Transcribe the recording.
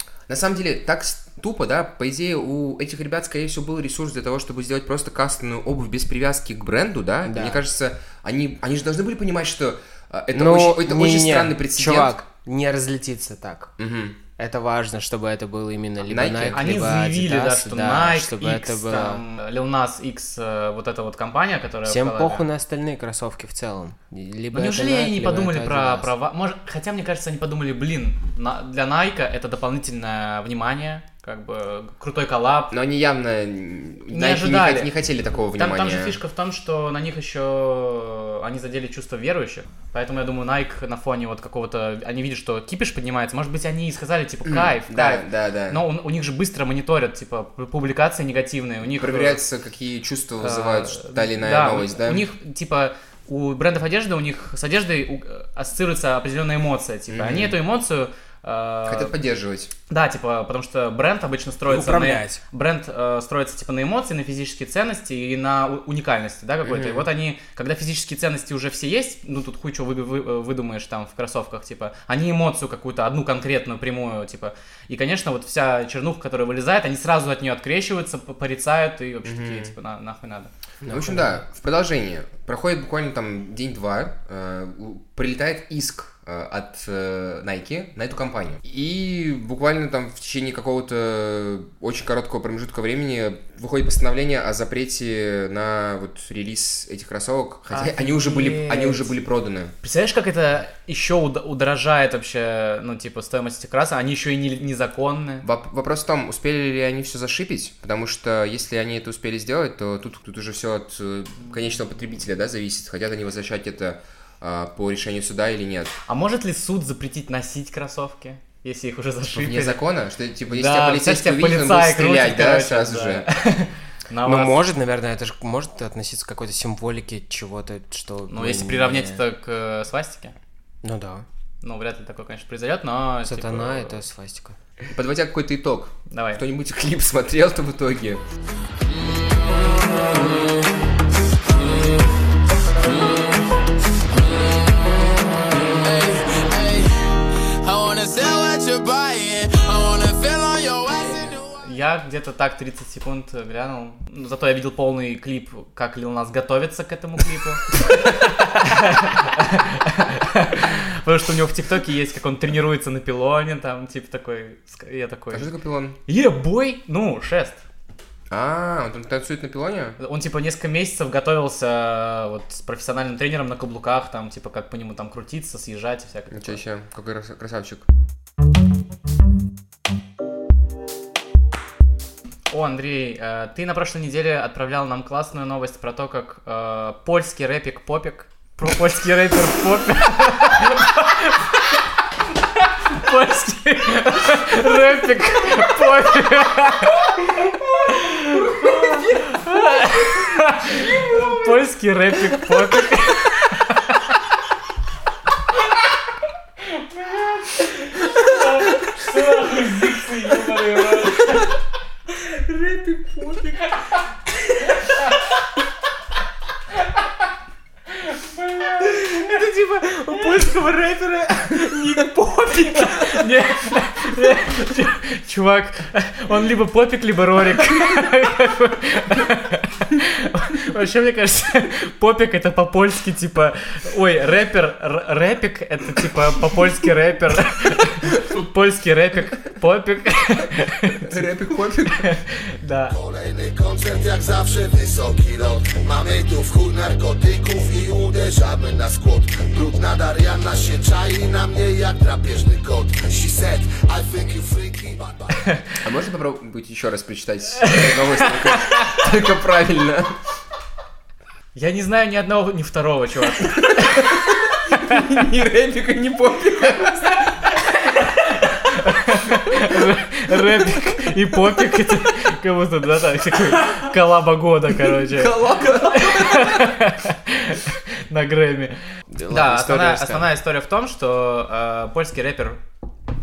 На самом деле, так с- тупо, да, по идее, у этих ребят, скорее всего, был ресурс для того, чтобы сделать просто кастомную обувь без привязки к бренду, да? И Да. Мне кажется, они, они же должны были понимать, что э, это Ну, очень, это очень не-не-не, странный прецедент. Чувак, не разлетится так. Мгм. Это важно, чтобы это было именно либо Nike? Nike, Они либо заявили, Adidas, да, что да, Nike, чтобы X, это было... там, Lil Nas X, э, вот эта вот компания, которая... Всем в коллабе. похуй на остальные кроссовки в целом. Либо Ну неужели Типа, это Nike, они не либо подумали это про Adidas. права? Может, хотя мне кажется, они подумали, блин, на- для Nike это дополнительное внимание, как бы крутой коллаб. Но они явно не, не, ожидали. хот- не хотели такого Там, внимания. там же фишка в том, что на них еще они задели чувство верующих, поэтому я думаю, Nike на фоне вот какого-то, они видят, что кипиш поднимается, может быть, они и сказали типа кайф, ну, Да, кайф. да, да. Но у, у них же быстро мониторят типа пу- публикации негативные, у них э, Проверяется, какие чувства вызывают А, та или иная да, новость, у, да? У них, типа, у брендов одежды, у них с одеждой у- э, ассоциируется определенная эмоция. Типа, Мгм. они эту эмоцию. э, Хотят поддерживать. Да, типа, потому что бренд обычно строится Управлять. на бренд э, строится типа на эмоции, на физические ценности и на у- уникальности, да, какой-то. И Мгм. вот они, когда физические ценности уже все есть, ну тут хуй чего вы, вы- выдумаешь там в кроссовках, типа, они эмоцию какую-то одну конкретную прямую, типа. И конечно, вот вся чернуха, которая вылезает, они сразу от нее открещиваются, п- порицают и вообще такие, типа, на- нахуй надо. Ну, в общем, да, в продолжение. Проходит буквально там день-два, э, у- прилетает иск э, от э, Nike на эту компанию. И буквально там в течение какого-то очень короткого промежутка времени выходит постановление о запрете на вот релиз этих кроссовок, хотя они уже были, они уже были проданы. Представляешь, как это еще уд- удорожает вообще, ну, типа, стоимость этих красок? Они еще и не, незаконные. Воп- вопрос в том, успели ли они все зашипить, потому что если они это успели сделать, то тут, тут уже все от э, конечного потребителя, да, зависит, хотят они возвращать это а, по решению суда или нет. А может ли суд запретить носить кроссовки, если их уже зашили? Вне закона, что типа если Да, тебя представляешь, полицейский тебя увидит, он будет полицаи крутят, стрелять, да, короче, сразу да. же. На Ну, вас. может, наверное, это же может относиться к какой-то символике чего-то, что... Ну, если не- приравнять это к э, свастике, Ну да. ну, вряд ли такое, конечно, произойдет, но... типа, Сатана — это свастика. Подводя какой-то итог, Давай. кто-нибудь клип смотрел-то в итоге? I wanna sell what you're buying. I wanna feel on your ass. Я где-то так 30 секунд э, глянул. Ну, Зато я видел полный клип, как Лил Нас готовится к этому клипу. Потому что у него в ТикТоке есть, как он тренируется на пилоне, там, типа такой... ск- Я такой... А что такое пилон? Е-бой! Ну, шест. А, он там танцует на пилоне? Он, типа, несколько месяцев готовился э, вот с профессиональным тренером на каблуках, там, типа, как по нему там крутиться, съезжать и всякое. Ничего такое. себе, какой крас- красавчик. О, Андрей, э, ты на прошлой неделе отправлял нам классную новость про то, как э, польский рэпик Попик... Про польский рэпер Попик... Польский рэпик Попик... Польский рэпик Попик... Это типа у польского рэпера ник Попик. Не, не, ч- Чувак, он либо Попик, либо Рорик. Вообще, мне кажется, Попик это по-польски типа... Ой, рэпер, р- рэпик это типа по-польски рэпер. Польский рэпик, Попик. Рэпик Попик. Да. Kolejny koncert jak zawsze wysoki lot Mamy tu w chuj narkotyków i uderzamy na skłod Brudna Dariana się czai na mnie jak drapieżny kot She said, I think you freaky, but, but А можно попробовать еще раз прочитать новость только- только правильно? Я не знаю ни одного, ни второго, чувак. Ни рэпика, ни попика. Рэпик и попик, это как будто, да, так, такой коллаба года, короче, на Грэмми. Да, основная, основная история в том, что э, польский рэпер,